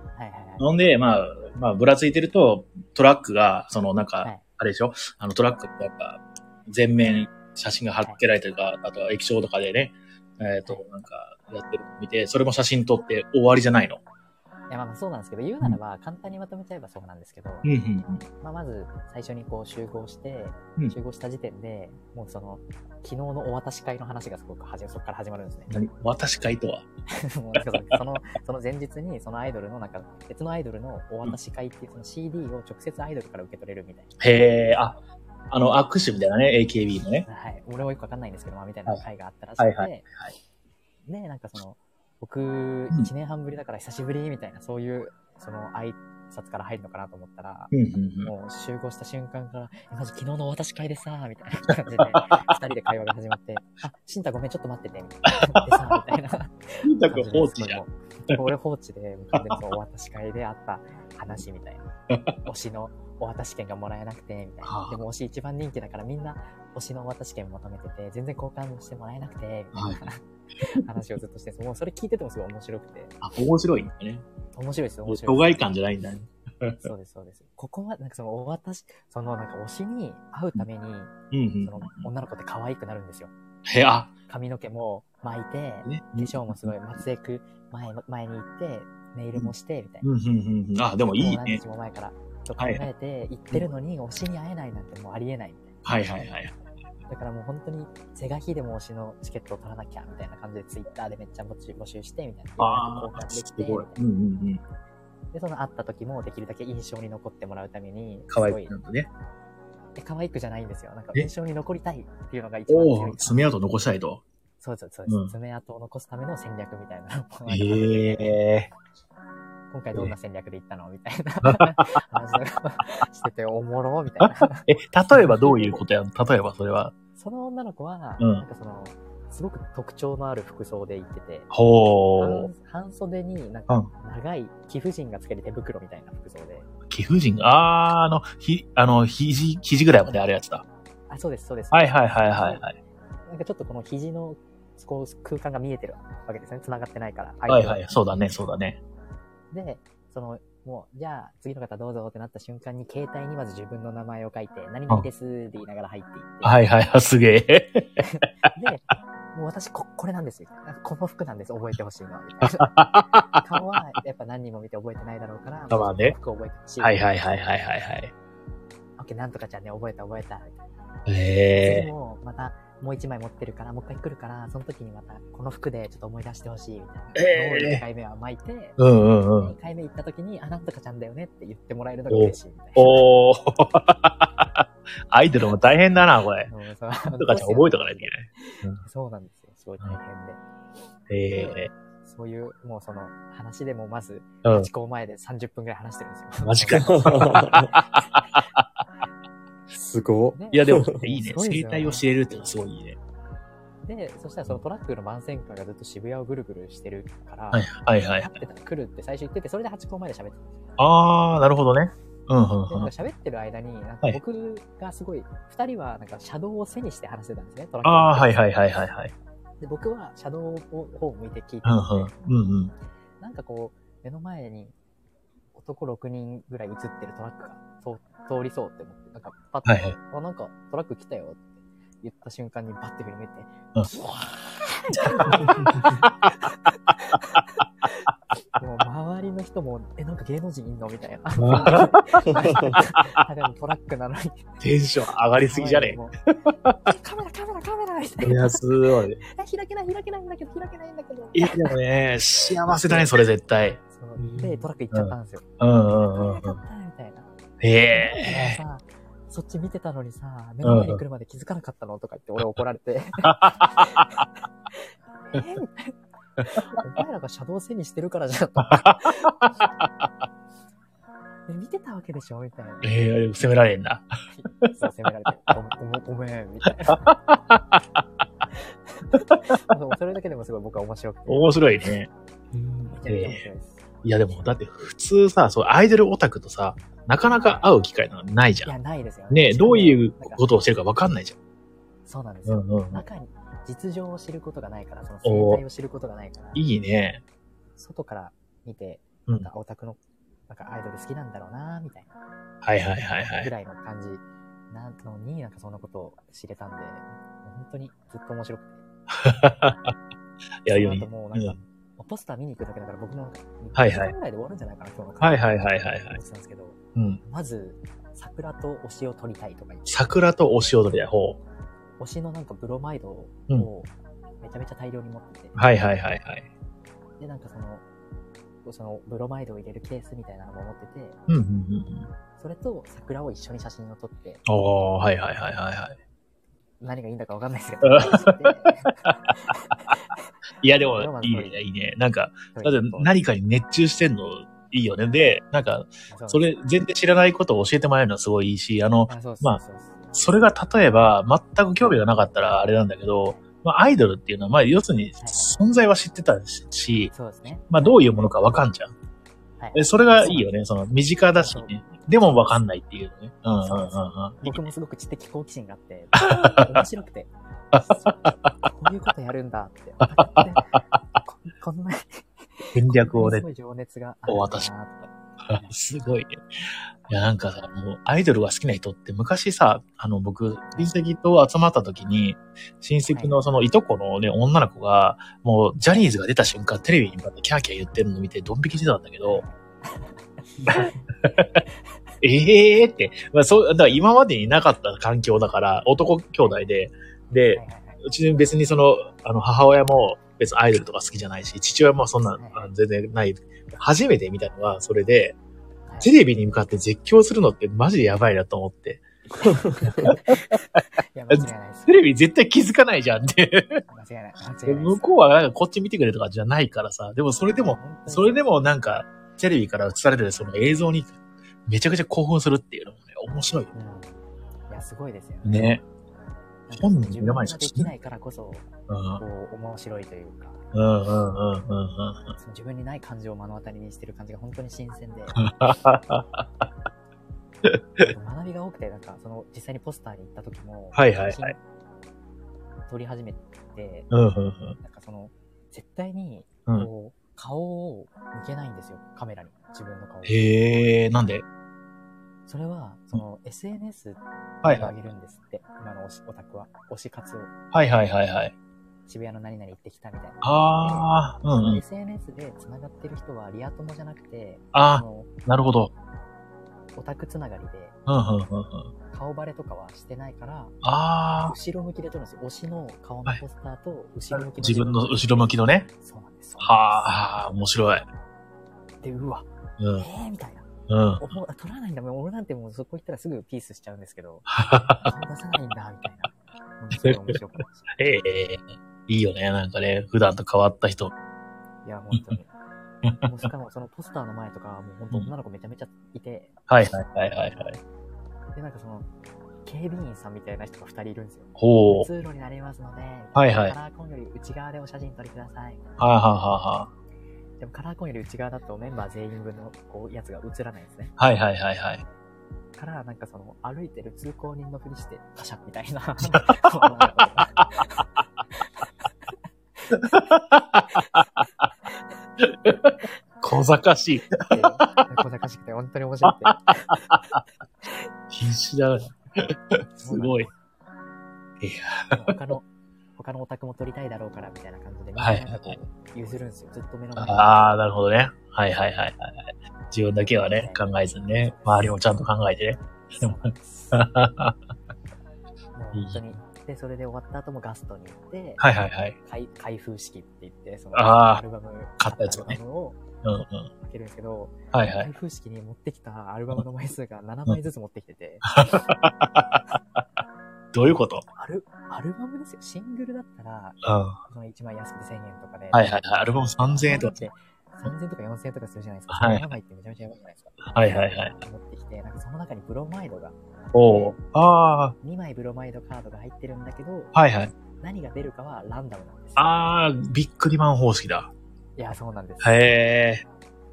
はいはいはい。ほんで、まあ、まあ、ぶらついてると、トラックが、その、なんか、はいあれでしょあの、トラックってやっぱ、全面写真が貼っけられてるか、あとは液晶とかでね、えっ、と、なんか、やってるの見て、それも写真撮って終わりじゃないの。いやまあまあそうなんですけど、言うならば簡単にまとめちゃえばそうなんですけど、うん、うん、まあまず最初にこう集合してうん、集合した時点で、もうその、昨日のお渡し会の話がすごく始まそこから始まるんですね。何私会とは。 もうなんかそのその、その前日にそのアイドルのなんか、別のアイドルのお渡し会っていうその CD を直接アイドルから受け取れるみたいへえ、あ、あの、握手みたいなね、AKB のね。な、はい、俺はよくわかんないんですけど、まあみたいな会があったらしくて、はいはいはいで、なんかその、僕、1年半ぶりだから久しぶりみたいな、そういう、その挨拶から入るのかなと思ったら、うん、うん、うん。もう集合した瞬間から、えマジ昨日のお渡し会でさ、みたいな感じで、二人で会話が始まって、あ、シンタごめん、ちょっと待ってて、みたいな。でさ、みたいな感ゆうたくじんで。放置じゃん。すごいもう俺放置で、もう完全にそうお渡し会であった話みたい な。推しのお渡し券がもらえなくて、みたいあなあ。でも推し一番人気だからみんな推しのお渡し券求めてて、全然交換してもらえなくて、みはい。たいな話をずっとしてて、もうそれ聞いててもすごい面白くて、あ、面白いんだね。面白いです、疎面白いです外感じゃないんだ ね。そうです、そうです。ここは、なんかその、お渡し、その、なんか推しに会うために、うん、うんその。女の子って可愛くなるんですよ。へえ、あ、髪の毛も巻いて、ね。化粧もすごい、松江区前の前に行って、ネイルもして、みたいな。うん、うん、うん。あ、でもいもうい何ね日。も前からと考はいえて行ってるのに、推しに会えないなんてもうありえないみたいはいはいはい。な。だからもう本当に、是が非でも推しのチケットを取らなきゃ、みたいな感じで、ツイッターでめっちゃ募集募集して、みたいな。ああ、交す換できてごい。うん、うん、うん。で、その会った時も、できるだけ印象に残ってもらうために、可愛すごいくなるとね。で可愛くじゃないんですよ。なんかえ印象に残りたいっていうのが一番お強おい、。爪痕残したいと。そうです、そうです。うん爪痕を残すための戦略みたいな。へえ。今回どんな戦略でいったのみたい な話とかしてて、おもろみたいな。え、例えばどういうことやん例えばそれは。その女の子は、うんなんかその、すごく特徴のある服装で行ってて、ほう半。半袖になうんんか長い貴婦人がつける手袋みたいな服装で、貴婦人あー、あの、ひ、あの、肘、肘ぐらいまであるやつだ。あ、そうです、そうです。はいはいはいはいはい。なんかちょっとこの肘のこう空間が見えてるわけですね。繋がってないから。はいはい。そうだね、そうだね。で、その、もう、じゃあ、次の方どうぞってなった瞬間に、携帯にまず自分の名前を書いて、何々ですって言いながら入っていって、はいはいあ、すげえ。で、もう私こ、これなんですよ。この服なんです。覚えてほしいのは。みたいな 顔は、やっぱ何人も見て覚えてないだろうから、まあね服覚えてほし い。はいはいはいはいはいはい。オッケー、なんとかちゃんね、覚えた覚えた。みたいなへ次え。も、また、もう一枚持ってるから、もう一回来るから、その時にまた、この服でちょっと思い出してほしい。みたいな。えー1回目は巻いて、うんうんうん。 2回目行った時に、あ、なんとかちゃんだよねって言ってもらえるのが嬉しいみたいな。おー。 アイドルも大変だな、これ。うんそうとかちゃん覚えとかないといそうなんですよ。すごい大変で。けない。へえ。そういう、もうその、話でもまず、うん八校前で30分ぐらい話してるんですよ。マジかよ。すごっ。ねいやでも、いいねす。ごいで生すよ ね態を知れるっていうのはすごいいいね。で、そしたらそのトラックの番宣会がずっと渋谷をぐるぐるしてるから、はいはいはいはい。立ってた来るって最初言ってて、それでハチ公前で喋ってたんですよ。あー、なるほどね。うんうんでなんうかん。喋ってる間に、なんはかい僕がすごい、二人はなんか車道を背にして話してたんですね、トラックのあー、はいはいはいはいはい。で、僕は車道の方を向いて聞いてて、うんうん。うんうん。なんかこう、目の前に男6人ぐらい映ってるトラックが通通りそうって思って、なんかパッと、はいはいあ、なんかトラック来たよって言った瞬間にバッて振り向いて、うんキワーンもう周りの人も、え、なんか芸能人いんのみたい な。ただのトラックなのに。テンション上がりすぎじゃねもうえカメラカメラカメラみたえいいな。や、すごい。え開けない開けないんだけど、開けないんだけど。いや、でもね、幸せだね、それ絶対。そうで、トラック行っちゃったんですよ。うんうあんうんようかん。ったみたいな。へでえ。さそっち見てたのにさ、目の前に来るまで気づかなかったのとか言って俺怒 られて。えみたいなお前らがシャドウ背にしてるからじゃん。 え見てたわけでしょみたいな。ええ、責められんな。そう責められて、ごごごめん、みたい な。でもそれだけでもすごい僕は面白くて。面白いね。めちゃめちゃ面白いです。いや、でも、だって普通さ、そう、アイドルオタクとさ、なかなか会う機会なんてないじいゃん。や、ないですよねえ、しかもどういうなんかことをしてるか分かんないじそうなんですゃん。よ。んうん中に実情を知ることがないから、そのおー生態を知ることがないから、いいね。外から見て、うなんん。かオタクの、なんかアイドル好きなんだろうな、みたいなはいはいはいはぐい。らいの感じなのに、なんかそんなことを知れたんで、もう本当にずっと面白くて。 いや、いいそねの後。もううなんか、ん。ポスター見に行くだけだから僕も、はいはい2時間ぐらいで終わるんじゃないかな、今日のはいはいはいはいはい思ってたんですけど、うん。まず、桜と推しを撮りたいとか言って、桜とお塩取りだ。ほう。推しのなんかブロマイドうんをめちゃめちゃ大量に持ってて、はいはいはいはい。で、なんかその、そのブロマイドを入れるケースみたいなのも持ってて、うんうんうんうん。それと桜を一緒に写真を撮って、おー、はいはいはいはいはい。何がいいんだかわかんないですけ ど、撮っていや、でロマも、ンいいの通りね、いいね。なんか、だって何かに熱中してんのいいよね。で、なんか、それ、全然知らないことを教えてもらえるのはすごいいいし、あの、あそうですまあそうですそれが例えば、全く興味がなかったらあれなんだけど、まあ、アイドルっていうのは、まあ、要するに、存在は知ってたし、そうですね。まあ、どういうものかわかんじゃん。はいえそれがいいよね。その、身近だしね。でもわかんないっていうね。うんうんうんそうですうん。僕もすごく知的好奇心があって、 面白くて、こういうことやるん だって、ここんな、戦略をすねご、い情熱があおるん渡しだなとか。 すごいね。いや、なんかさ、もう、アイドルが好きな人って、昔さ、あの、僕、親戚と集まった時に、親戚のその、いとこのね、女の子が、もう、ジャニーズが出た瞬間、テレビに向かってキャーキャー言ってるの見て、ドン引きしてたんだけど、ええーって、まあ、そう、だから今までになかった環境だから、男兄弟で、で、はいはいはいうち別にその、あの、母親も別にアイドルとか好きじゃないし、父親もそんな、はいあの全然ない。初めて見たのは、それで、はいテレビに向かって絶叫するのってマジでやばいなと思って。いや、間違いないです。テレビ絶対気づかないじゃんって。間違いない。間違いないです向こうはなんかこっち見てくれとかじゃないからさ。でもそれでも、、それでも、もなんか、テレビから映されてるその映像にめちゃくちゃ興奮するっていうのもね、面白いようんいや、すごいですよね。ね。なんか本人自目の前分がに写で真きないからこそ、うん。うんこう、面白いというか、うんうんうんうん。その自分にない感情を目の当たりにしてる感じが本当に新 鮮で。学びが多くて、なんか、その、実際にポスターに行った時も、はいはいはい写真撮り始めて、うんうんうん。なんかその、絶対に、うんこう、顔を向けないんですよ、カメラに。自分の顔を。へえ、なんでそれは、その、SNS にはいは上い。げるんですって、今の推しオタクは。推し活を、はいはいはいはい。渋谷の何々行ってきたみたいな。ああ、うんうん。 SNS で繋がってる人は、リア友じゃなくて、そあの、あ、なるほど。オタクつながりで、うんうんうんうん。顔バレとかはしてないから、ああ、後ろ向きで撮るんですよ。推しの顔のはいポスターと、後ろ向きの自分の後ろ向きのね。そうなんです。はあ、面白い。い。で、うわ、うえん、ーみたいな。うん。おもう取らないんだ。もう俺なんてもうそこ行ったらすぐピースしちゃうんです けど、出さないんだ、みたいな。うんすごい面白かったしええいいよね。なんかね、普段と変わった人。いや、本当に。もうしかもそのポスターの前とか、もう本当女の子めちゃめちゃいて、はいはいはいはいはい。で、なんかその、警備員さんみたいな人が2人いるんですよ。ほう。通路になりますので、はいはいカラーコンより内側でお写真撮りください。はいはでもカラーコンより内側だとメンバー全員分のこうやつが映らないんですね。いはいはい。はいはいはいはい。から、なんかその、歩いてる通行人のふりして、パシャみたいな。こ小賢しい。うなんかこうって小賢しくて、本当に面白くて。必死だな。すごい。他の、他のオタクも撮りたいだろうから、みたいな感じで、みんなはいなんかこう、譲るんですよ。ずっと目の前に。ああ、なるほどね。はいはいはいはいはい。自分だけはね、考えずにね、周りもちゃんと考えてね。 そうなんです。もう本当に。で、それで終わった後もガストに行って、はいはいはい。開開封式って言って、そあの、ーアルバム、買ったやつをねアルバムをうんうん。開けるんですけど、はいはい。開封式に持ってきたアルバムの枚数が7枚ずつ持ってきてて、どういうことアル、アルバムですよ。シングルだったら、うん。はその1枚安くて1000円とかで。いはいはい。アルバム3000円とか。て。3000円とか4000円とかするじゃないですか。はいその7枚ってめちゃめちゃやばいじゃないですか。はいはいはい。持ってきて、なんかその中にブロマイドが、おうあ2枚ブロマイドカードが入ってるんだけど、あ、はいはい。何が出るかはランダムなんですよ。ああ、ビックリマン方式だ。いや、そうなんです。へえ。